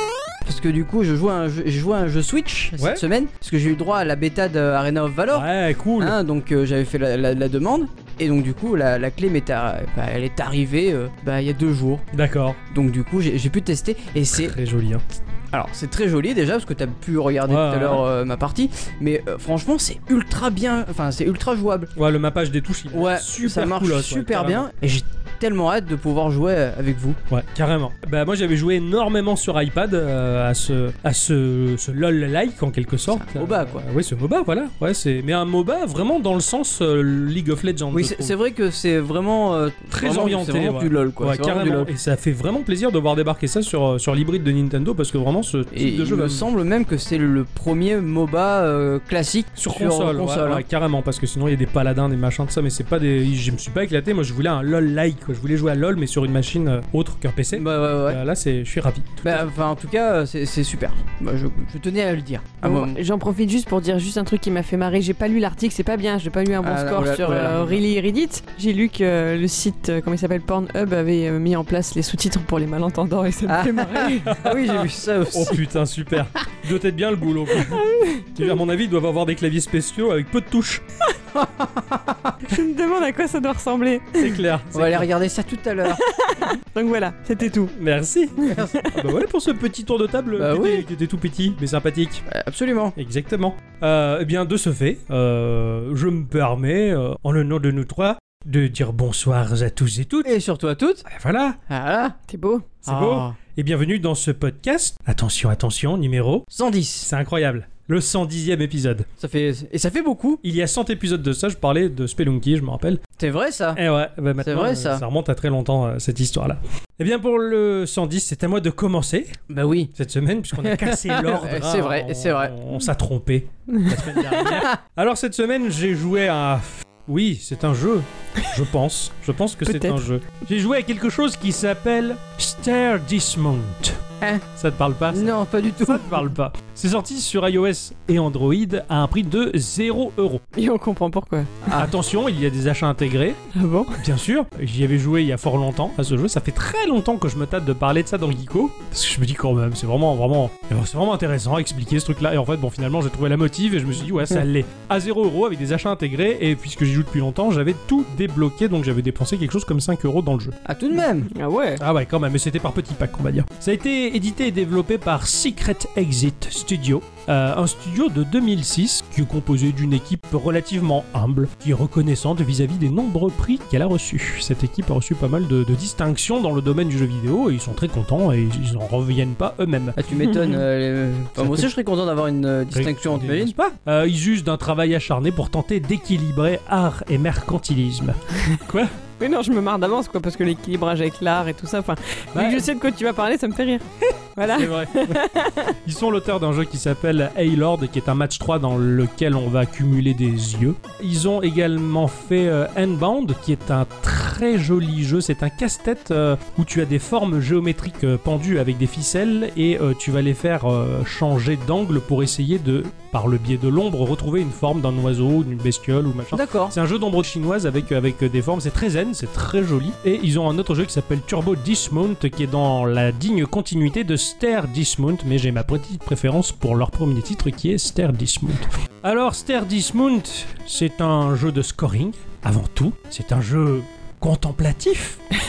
Parce que du coup, je joue à un jeu, j'ai joué à un jeu Switch Ouais. cette semaine. Parce que j'ai eu droit à la bêta de Arena of Valor. Ouais, cool. Hein, donc euh, j'avais fait la, la- la demande. Et donc du coup, la, la clé, m'est arri- bah, elle est arrivée euh, bah, il y a deux jours. D'accord. Donc du coup, j'ai j'ai pu tester. Et c'est Très joli. Hein. Alors c'est très joli déjà parce que t'as pu regarder Ouais, tout à l'heure euh, ma partie, mais euh, franchement c'est ultra bien, enfin c'est ultra jouable. Ouais, le mappage des touches, il est Ouais, super ça marche cool, hein, ouais, super carrément. bien et j'ai tellement hâte de pouvoir jouer euh, avec vous. Ouais, carrément. Bah moi j'avais joué énormément sur iPad euh, à ce à ce, ce lol like en quelque sorte. C'est un MOBA, quoi. Euh, oui, ce MOBA voilà. Ouais, c'est mais un MOBA vraiment dans le sens euh, League of Legends. Oui, je c'est trouve. c'est vrai que c'est vraiment euh, Très vraiment- orienté, c'est vraiment ouais. du lol quoi. Ouais, c'est vraiment du carrément. lol. Et ça fait vraiment plaisir de voir débarquer ça sur euh, sur l'hybride de Nintendo parce que vraiment ce type Et de il jeu. me va- semble même que c'est le premier MOBA euh, classique Sur console, ouais, ouais, hein. carrément, parce que sinon il y a des paladins, des machins de ça, mais c'est pas des. Je me suis pas éclaté, moi je voulais un LOL-like, quoi. je voulais jouer à LOL, mais sur une machine euh, autre qu'un PC. Bah ouais, ouais. Euh, là, c'est, je suis ravi. Tout à Bah, enfin, en tout cas, euh, c'est c'est super. Bah, je, je tenais à le dire. Ah, Bon, bon. J'en profite juste pour dire juste un truc qui m'a fait marrer. J'ai pas lu l'article, c'est pas bien. J'ai pas eu un bon Ah là, score oh là, sur oh là. euh, Really Reddit. J'ai lu que euh, le site, euh, comment il s'appelle, Pornhub avait euh, mis en place les sous-titres pour les malentendants et ça me Ah. fait marrer. Ah oui, j'ai vu ça Oh aussi. putain, super. Il doit être bien le boulot. quoi. Tu veux, à mon avis, ils doivent avoir des claviers spéciaux avec peu de touches. Je me demande à quoi ça doit ressembler. C'est clair. On C'est va aller clair. regarder ça tout à l'heure. Donc voilà, c'était tout. Merci. Ah bah voilà pour ce petit tour de table Bah qui, oui. était, qui était tout petit mais sympathique. Euh, Absolument. Exactement. Euh, eh bien, de ce fait, euh, je me permets, euh, en le nom de nous trois, de dire bonsoir à tous et toutes. Et surtout à toutes. Ah, Voilà, Ah là. T'es beau. c'est Ah, beau. Et bienvenue dans ce podcast. Attention, attention, numéro. 110. C'est incroyable. Le 110e épisode. Ça fait... Et ça fait beaucoup. Il y a 100 épisodes de ça, je parlais de Spelunky, je me rappelle. C'est vrai ça. Eh ouais, bah maintenant, C'est vrai, euh, ça. remonte à très longtemps, euh, cette histoire-là. Eh bien, pour le 110, c'est à moi de commencer Bah oui. cette semaine, puisqu'on a cassé l'ordre. C'est hein, vrai, on- c'est vrai. On, s'est trompé la semaine dernière. Alors, cette semaine, j'ai joué à. Oui, c'est un jeu. Je pense. Je pense que c'est Peut-être. un jeu. J'ai joué à quelque chose qui s'appelle Stair Dismount. Hein Ça te parle pas ça Non, pas du tout. Ça te parle pas. C'est sorti sur iOS et Android à un prix de 0 euros. Et on comprend pourquoi. Ah. Attention, il y a des achats intégrés. Ah bon Bien sûr, j'y avais joué il y a fort longtemps à ce jeu. Ça fait très longtemps que je me tâte de parler de ça dans Geeko. Parce que je me dis quand même, c'est vraiment, vraiment, c'est vraiment intéressant à expliquer ce truc-là. Et en fait, bon, finalement, j'ai trouvé la motive et je me suis dit, ouais, ça l'est. À 0 euros avec des achats intégrés. Et puisque j'y joue depuis longtemps, j'avais tout débloqué. Donc j'avais dépensé quelque chose comme 5 euros dans le jeu. Ah tout de même. Ah ouais Ah ouais, quand même, mais c'était par petit pack, on va dire. Ça a été édité et développé par Secret Exit Studio, euh, un studio de 2006 qui est composé d'une équipe relativement humble, qui est reconnaissante vis-à-vis des nombreux prix qu'elle a reçus. Cette équipe a reçu pas mal de, de distinctions dans le domaine du jeu vidéo et ils sont très contents et ils n'en reviennent pas eux-mêmes. Ah tu m'étonnes. euh, les- enfin, moi aussi je serais content d'avoir une euh, distinction, t'imagines pas Euh, Ils usent d'un travail acharné pour tenter d'équilibrer art et mercantilisme. Mais non, je me marre d'avance quoi, parce que l'équilibrage avec l'art et tout ça, enfin. Ouais. vu que je sais de quoi tu vas parler, ça me fait rire. voilà. Bah, C'est vrai. Ils sont l'auteur d'un jeu qui s'appelle Haylord, qui est un match 3 dans lequel on va cumuler des yeux. Ils ont également fait euh, Handbound, qui est un très joli jeu. C'est un casse-tête euh, où tu as des formes géométriques euh, pendues avec des ficelles et euh, tu vas les faire euh, changer d'angle pour essayer de, par le biais de l'ombre, retrouver une forme d'un oiseau, d'une bestiole ou machin. D'accord. C'est un jeu d'ombre chinoise avec, euh, avec des formes, c'est très zen, c'est très joli. Et ils ont un autre jeu qui s'appelle Turbo Dismount qui est dans la digne continuité de Stair Dismount, mais j'ai ma petite préférence pour leur premier titre qui est Stair Dismount. Alors Stair Dismount, c'est un jeu de scoring, avant tout. C'est un jeu contemplatif.